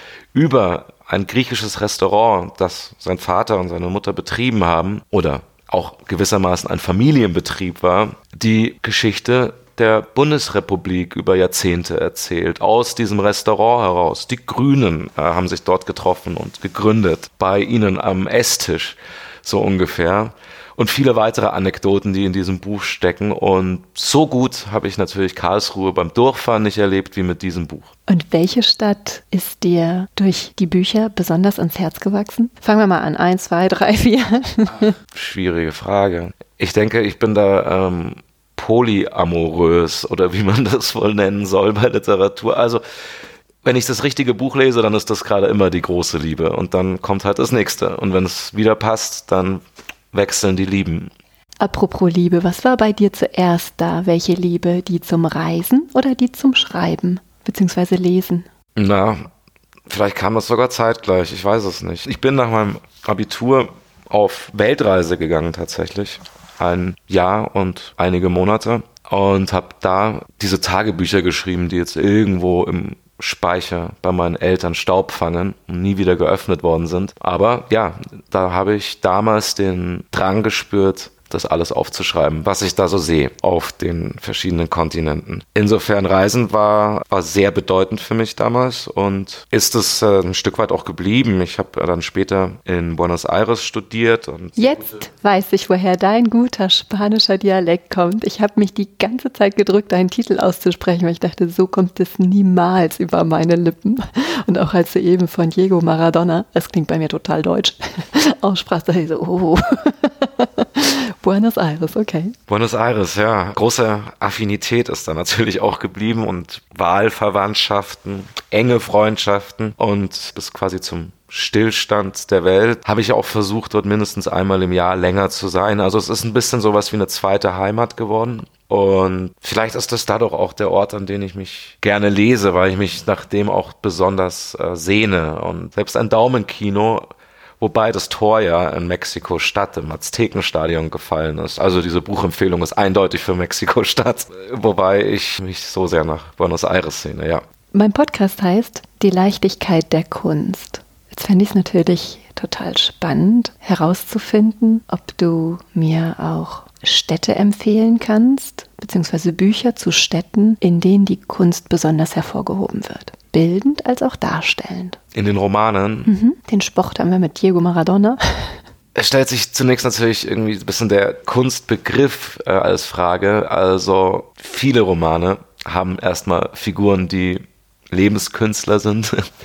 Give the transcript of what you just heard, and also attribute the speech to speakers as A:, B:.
A: über ein griechisches Restaurant, das sein Vater und seine Mutter betrieben haben, oder auch gewissermaßen ein Familienbetrieb war, die Geschichte der Bundesrepublik über Jahrzehnte erzählt, aus diesem Restaurant heraus. Die Grünen äh, haben sich dort getroffen und gegründet, bei ihnen am Esstisch, so ungefähr und viele weitere Anekdoten, die in diesem Buch stecken. Und so gut habe ich natürlich Karlsruhe beim Durchfahren nicht erlebt wie mit diesem Buch.
B: Und welche Stadt ist dir durch die Bücher besonders ans Herz gewachsen? Fangen wir mal an. Eins, zwei, drei, vier.
A: Schwierige Frage. Ich denke, ich bin da ähm, polyamorös oder wie man das wohl nennen soll bei Literatur. Also wenn ich das richtige Buch lese, dann ist das gerade immer die große Liebe und dann kommt halt das nächste. Und wenn es wieder passt, dann wechseln die Lieben.
B: Apropos Liebe, was war bei dir zuerst da? Welche Liebe? Die zum Reisen oder die zum Schreiben bzw. Lesen?
A: Na, vielleicht kam das sogar zeitgleich, ich weiß es nicht. Ich bin nach meinem Abitur auf Weltreise gegangen tatsächlich. Ein Jahr und einige Monate und habe da diese Tagebücher geschrieben, die jetzt irgendwo im Speicher bei meinen Eltern Staub fangen und nie wieder geöffnet worden sind. Aber ja, da habe ich damals den Drang gespürt, das alles aufzuschreiben, was ich da so sehe auf den verschiedenen Kontinenten. Insofern Reisen war, war sehr bedeutend für mich damals und ist es äh, ein Stück weit auch geblieben. Ich habe dann später in Buenos Aires studiert. Und
B: Jetzt weiß ich, woher dein guter spanischer Dialekt kommt. Ich habe mich die ganze Zeit gedrückt, deinen Titel auszusprechen, weil ich dachte, so kommt es niemals über meine Lippen. Und auch als du eben von Diego Maradona, das klingt bei mir total deutsch, aussprachst, dachte ich so, oh. Buenos Aires, okay.
A: Buenos Aires, ja. Große Affinität ist da natürlich auch geblieben und Wahlverwandtschaften, enge Freundschaften und bis quasi zum Stillstand der Welt habe ich auch versucht, dort mindestens einmal im Jahr länger zu sein. Also es ist ein bisschen sowas wie eine zweite Heimat geworden. Und vielleicht ist das dadurch auch der Ort, an den ich mich gerne lese, weil ich mich nach dem auch besonders äh, sehne. Und selbst ein Daumenkino wobei das Tor ja in Mexiko-Stadt im Aztekenstadion gefallen ist. Also diese Buchempfehlung ist eindeutig für Mexiko-Stadt, wobei ich mich so sehr nach Buenos Aires sehne, ja.
B: Mein Podcast heißt Die Leichtigkeit der Kunst. Jetzt fände ich es natürlich total spannend herauszufinden, ob du mir auch Städte empfehlen kannst, beziehungsweise Bücher zu Städten, in denen die Kunst besonders hervorgehoben wird. Bildend als auch darstellend.
A: In den Romanen?
B: Mhm. Den Sport haben wir mit Diego Maradona.
A: Es stellt sich zunächst natürlich irgendwie ein bisschen der Kunstbegriff äh, als Frage. Also viele Romane haben erstmal Figuren, die Lebenskünstler sind.